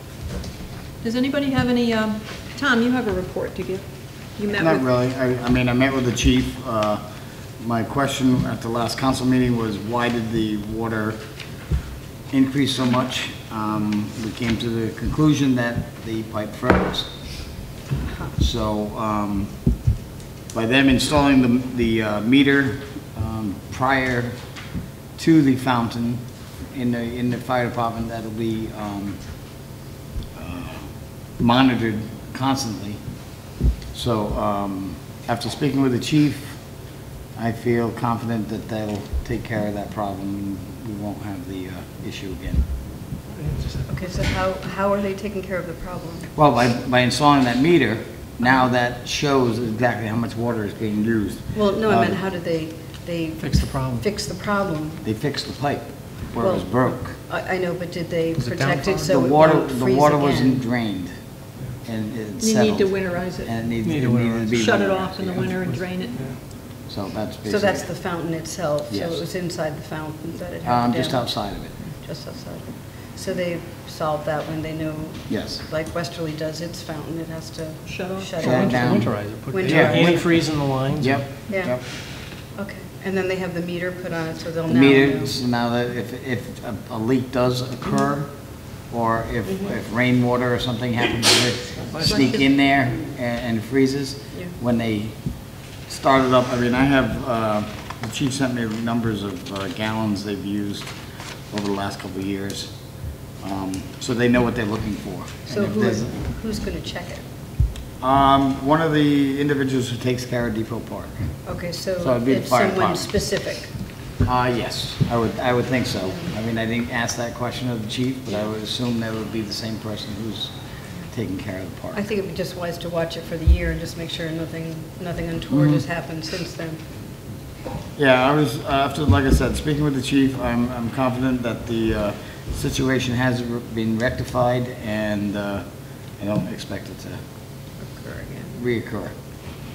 Does anybody have any, um, Tom, you have a report to give? You met Not with- really. I, I mean, I met with the chief. Uh, My question at the last council meeting was, why did the water increase so much? Um, We came to the conclusion that the pipe froze. So um, by them installing the, the uh, meter um, prior to the fountain in the, in the fire department, that'll be um, uh, monitored constantly. So um, after speaking with the chief, I feel confident that that'll take care of that problem and we won't have the uh, issue again. Okay, so how, how are they taking care of the problem? Well, by, by installing that meter, now that shows exactly how much water is being used. Well, no, I meant, Um, how did they, they? Fix the problem. Fix the problem? They fixed the pipe where it was Well, broke. I, I know, but did they Was it protect it downpouring? so The it water, won't freeze the again? water wasn't drained and You it need settled. to winterize it. And it needed Need it to needed to be. Shut it winterized, off in the yeah. winter and drain it. So that's basically. So that's the fountain itself? So Yes. it was inside the fountain that it Um, happened? just down- outside of it. Just outside. So they solved that when they know? Yes. Like Westerly does its fountain, it has to? Shut off. Shut Shut it down. down. Winterize it, put Winterize. antifreeze in the lines. Yep. Yeah. yep. Okay. And then they have the meter put on it, so they'll The now know? meters, now that if, if a- a leak does occur, or if, Mm-hmm. if rainwater or something happens to it sneak in there a- and freezes, Yeah. when they start it up, I mean, I have, uh, the chief sent me numbers of uh, gallons they've used over the last couple of years, Um, so they know what they're looking for. And So if who, there's- who's going to check it? Um, one of the individuals who takes care of Depot Park. Okay, So so it'd be the it's fire someone department. specific? Uh, yes, I would, I would think so. I mean, I didn't ask that question of the chief, but I would assume that would be the same person who's taking care of the park. I think it'd be just wise to watch it for the year and just make sure nothing, nothing Mm-hmm. untoward has happened since then. Yeah, I was, uh, after, like I said, speaking with the chief, I'm, I'm confident that the, uh, situation has been rectified and, uh, I don't expect it to Occur again. reoccur.